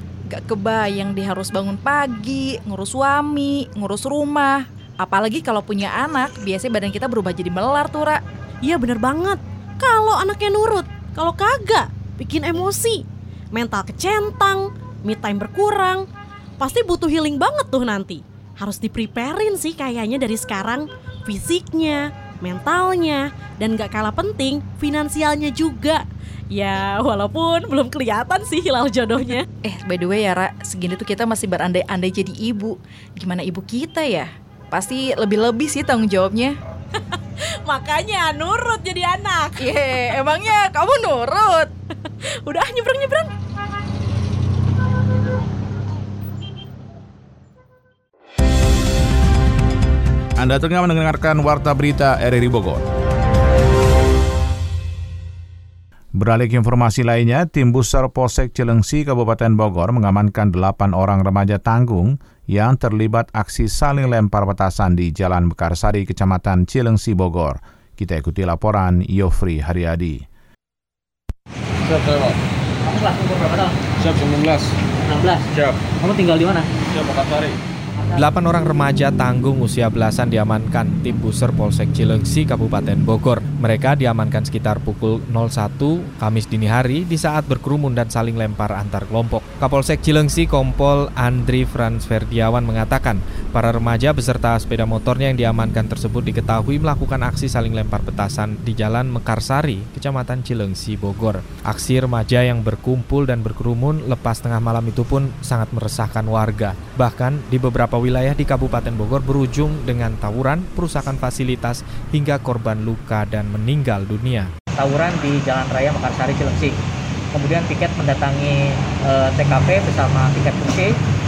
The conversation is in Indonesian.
Gak kebayang dia harus bangun pagi, ngurus suami, ngurus rumah. Apalagi kalau punya anak, biasanya badan kita berubah jadi melar tuh, Ra. Iya bener banget. Kalau anaknya nurut, kalau kagak, bikin emosi. Mental kecentang, me time berkurang, pasti butuh healing banget tuh nanti. Harus dipreparein sih kayaknya dari sekarang fisiknya, mentalnya, dan gak kalah penting finansialnya juga. Ya walaupun belum kelihatan sih hilal jodohnya. Eh by the way ya Ra, segini tuh kita masih berandai-andai jadi ibu. Gimana ibu kita ya? Pasti lebih-lebih sih tanggung jawabnya. Makanya nurut jadi anak. Iya, yeah, emangnya kamu nurut? Udah nyebrang-nyebrang. Anda tengah mendengarkan Warta Berita RRI Bogor. Beralih ke informasi lainnya, tim Buser Polsek Cilengsi Kabupaten Bogor mengamankan 8 orang remaja tanggung yang terlibat aksi saling lempar petasan di Jalan Mekarsari, Kecamatan Cilengsi, Bogor. Kita ikuti laporan Yofri Haryadi. Siap, saya Kamu kelas umur berapa tahun? Siap, 19. 16? Siap. Kamu tinggal di mana? Siap, Mekarsari. Delapan orang remaja tanggung usia belasan diamankan tim buser Polsek Cilengsi, Kabupaten Bogor. Mereka diamankan sekitar pukul 01 Kamis dini hari di saat berkerumun dan saling lempar antar kelompok. Kapolsek Cilengsi Kompol Andri Frans Ferdiawan mengatakan, para remaja beserta sepeda motornya yang diamankan tersebut diketahui melakukan aksi saling lempar petasan di Jalan Mekarsari, Kecamatan Cilengsi, Bogor. Aksi remaja yang berkumpul dan berkerumun lepas tengah malam itu pun sangat meresahkan warga. Bahkan di beberapa beberapa wilayah di Kabupaten Bogor berujung dengan tawuran, perusakan fasilitas, hingga korban luka dan meninggal dunia. Tawuran di Jalan Raya Mekarsari Cilengsi. Kemudian tiket mendatangi e, eh, TKP bersama tiket fungsi,